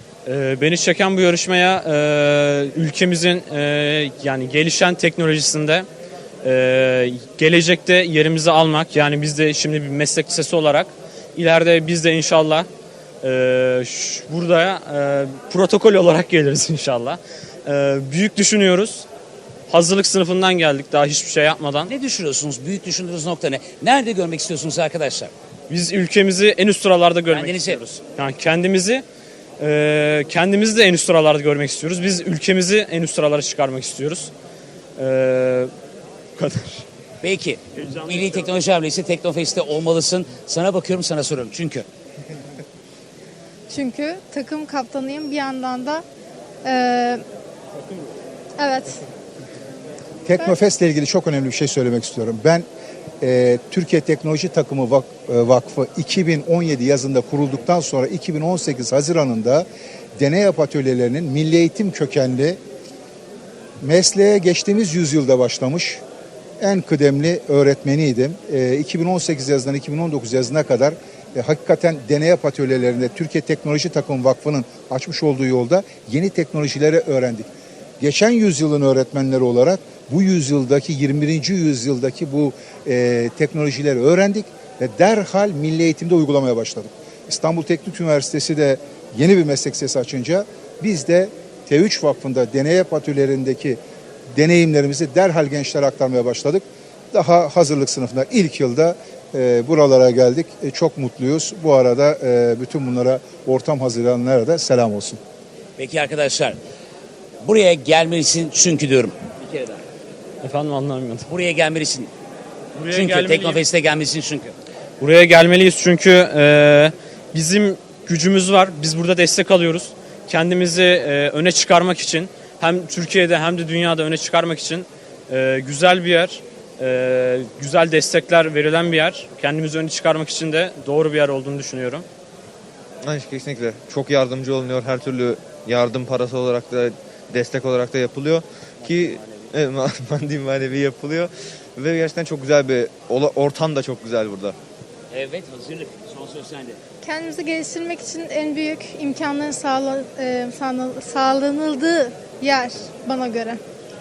Ee, Beni çeken bu yarışmaya e, ülkemizin e, yani gelişen teknolojisinde e, gelecekte yerimizi almak yani biz de şimdi bir meslek lisesi olarak ileride biz de inşallah e, burada e, protokol olarak geliriz inşallah. E, büyük düşünüyoruz. Hazırlık sınıfından geldik daha hiçbir şey yapmadan. Ne düşünüyorsunuz? Büyük düşündüğünüz nokta ne? Nerede görmek istiyorsunuz arkadaşlar? Biz ülkemizi en üst sıralarda görmek Kendinizi. istiyoruz. Yani kendimizi e, kendimizi de en üst sıralarda görmek istiyoruz. Biz ülkemizi en üst sıralara çıkarmak istiyoruz. E, bu kadar. Peki. Milli Teknoloji Hamlesi Teknofest'te olmalısın. Sana bakıyorum sana soruyorum. Çünkü Çünkü takım kaptanıyım bir yandan da eee, evet Teknofest ile ilgili çok önemli bir şey söylemek istiyorum. Ben e, Türkiye Teknoloji Takımı Vak- e, Vakfı 2017 yazında kurulduktan sonra 2018 Haziran'ında deney yap atölyelerinin milli eğitim kökenli mesleğe geçtiğimiz yüzyılda başlamış en kıdemli öğretmeniydim. E, 2018 yazından 2019 yazına kadar e, hakikaten deney atölyelerinde Türkiye Teknoloji Takımı Vakfı'nın açmış olduğu yolda yeni teknolojileri öğrendik. Geçen yüzyılın öğretmenleri olarak bu yüzyıldaki 21. yüzyıldaki bu e, teknolojileri öğrendik ve derhal milli eğitimde uygulamaya başladık. İstanbul Teknik Üniversitesi de yeni bir meslek lisesi açınca biz de T3 Vakfı'nda deney atölyelerindeki deneyimlerimizi derhal gençlere aktarmaya başladık. Daha hazırlık sınıfında ilk yılda e, buralara geldik. E, çok mutluyuz. Bu arada e, bütün bunlara ortam hazırlayanlara da selam olsun. peki arkadaşlar buraya gelmelisin çünkü diyorum. Bir kere daha. Efendim anlamıyorum. Buraya gelmelisin. Buraya çünkü. Teknofest'e gelmelisin çünkü. Buraya gelmeliyiz çünkü e, bizim gücümüz var. Biz burada destek alıyoruz. Kendimizi e, öne çıkarmak için hem Türkiye'de hem de dünyada öne çıkarmak için e, güzel bir yer, e, güzel destekler verilen bir yer. Kendimizi öne çıkarmak için de doğru bir yer olduğunu düşünüyorum. Aynı şey, kesinlikle. Çok yardımcı olunuyor. Her türlü yardım parası olarak da destek olarak da yapılıyor. Ki evet, ma- maddi manevi yapılıyor. Ve gerçekten çok güzel bir ortam da çok güzel burada. Evet hazırlık. Son söz sende. Kendimizi geliştirmek için en büyük imkanların sağla, e, sağla- sağlanıldığı yer bana göre.